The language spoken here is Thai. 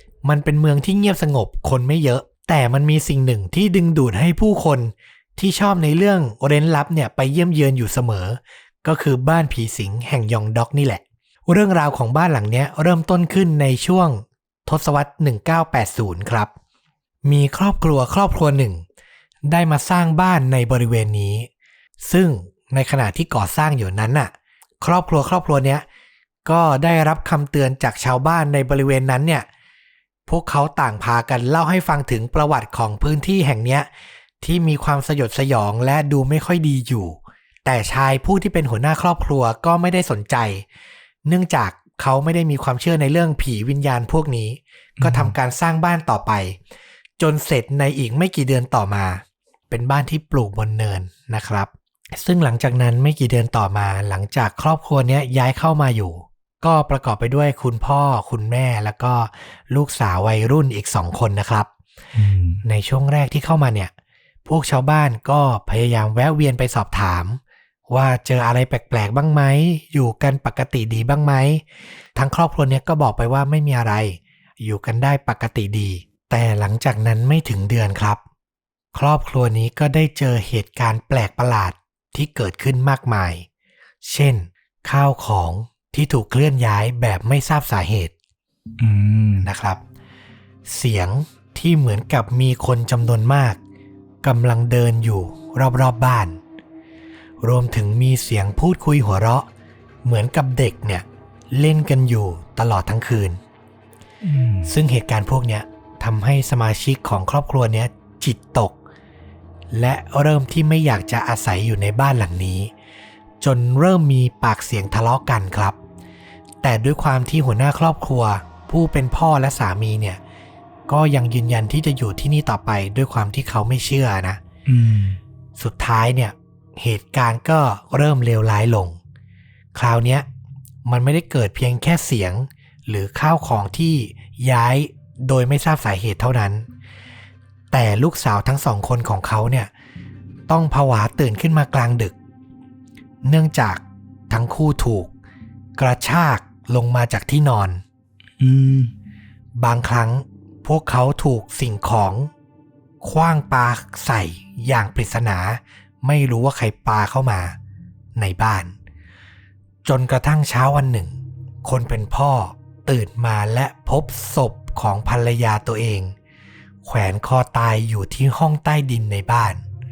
มันเป็นเมืองที่เงียบสงบคนไม่เยอะ แต่มันมีสิ่งหนึ่งที่ดึงดูดให้ผู้คนที่ชอบในเรื่องเร้นลับเนี่ยไปเยี่ยมเยือนอยู่เสมอ ก็คือบ้านผีสิงแห่งยองด็อกนี่แหละ เรื่องราวของบ้านหลังนี้เริ่มต้นขึ้นในช่วงทศวรรษ 1980 ครับ มีครอบครัวครอบครัวหนึ่ง ได้มาสร้างบ้านในบริเวณนี้ ซึ่งในขณะที่ก่อสร้างอยู่นั้นน่ะ ครอบครัวครอบครัวเนี้ยก็ได้รับคำเตือนจากชาวบ้านในบริเวณนั้นเนี่ย พวกเขาต่างพากันเล่าให้ฟังถึงประวัติของพื้นที่แห่งเนี้ยที่มีความสยดสยองและดูไม่ค่อยดีอยู่ แต่ชายผู้ที่เป็นหัวหน้าครอบครัวก็ไม่ได้สนใจ เนื่องจากเขาไม่ได้มีความเชื่อในเรื่องผีวิญญาณพวกนี้ ก็ทำการสร้างบ้านต่อไป จนเสร็จในอีกไม่กี่เดือนต่อมา เป็นบ้านที่ปลูกบนเนินนะครับ ซึ่งหลังจากนั้นไม่กี่เดือนต่อมาหลังจากครอบครัวเนี้ยย้ายเข้ามาอยู่ ก็ประกอบไปด้วยคุณพ่อคุณแม่แล้วก็ลูกสาววัยรุ่นอีกสองคนนะครับอืมในช่วงแรกที่เข้ามาเนี่ย พวกชาวบ้านก็พยายามแวะเวียนไปสอบถาม ว่าเจออะไรแปลกๆบ้างไหม อยู่กันปกติดีบ้างไหมทั้งครอบครัวเนี้ยก็บอกไปว่าไม่มีอะไร อยู่กันได้ปกติดี แต่หลังจากนั้นไม่ถึงเดือนครับ ครอบครัวนี้ก็ได้เจอเหตุการณ์แปลกประหลาด ที่เกิดขึ้นมากมาย เช่น ข้าวของที่ถูกเคลื่อนย้ายแบบไม่ทราบสาเหตุอืมนะครับ เสียงที่เหมือนกับมีคนจำนวนมากกำลังเดินอยู่รอบๆบบ้าน รวมถึงมีเสียงพูดคุยหัวเราะ เหมือนกับเด็กเนี่ยเล่นกันอยู่ตลอดทั้งคืนอืมซึ่งเหตุการณ์พวกเนี้ยทำให้สมาชิกของครอบครัวเนี้ยจิตตก และเริ่มที่ไม่อยากจะอาศัยอยู่ในบ้านหลังนี้ จนเริ่มมีปากเสียงทะเลาะกันครับ แต่ด้วยความที่หัวหน้าครอบครัว ผู้เป็นพ่อและสามีเนี่ย ก็ยังยืนยันที่จะอยู่ที่นี่ต่อไปด้วยความที่เขาไม่เชื่อนะอืมสุดท้ายเนี่ย เหตุการณ์ก็เริ่มเลวร้ายลง คราวเนี้ยมันไม่ได้เกิดเพียงแค่เสียง หรือข้าวของที่ย้ายโดยไม่ทราบสาเหตุเท่านั้น แต่ลูกสาวทั้งสองคนของเขาเนี่ยต้องผวาตื่นขึ้นมากลางดึก เนื่องจากทั้งคู่ถูก กระชากลงมาจากที่นอน อืม บางครั้งพวกเขาถูกสิ่งของคว้างปาใส่อย่างปริศนา ไม่รู้ว่าใครปาเข้ามา ในบ้าน จนกระทั่งเช้าวันหนึ่ง คนเป็นพ่อตื่นมาและพบศพของภรรยาตัวเอง แขวนคอตายอยู่ที่ห้องใต้ดินในบ้าน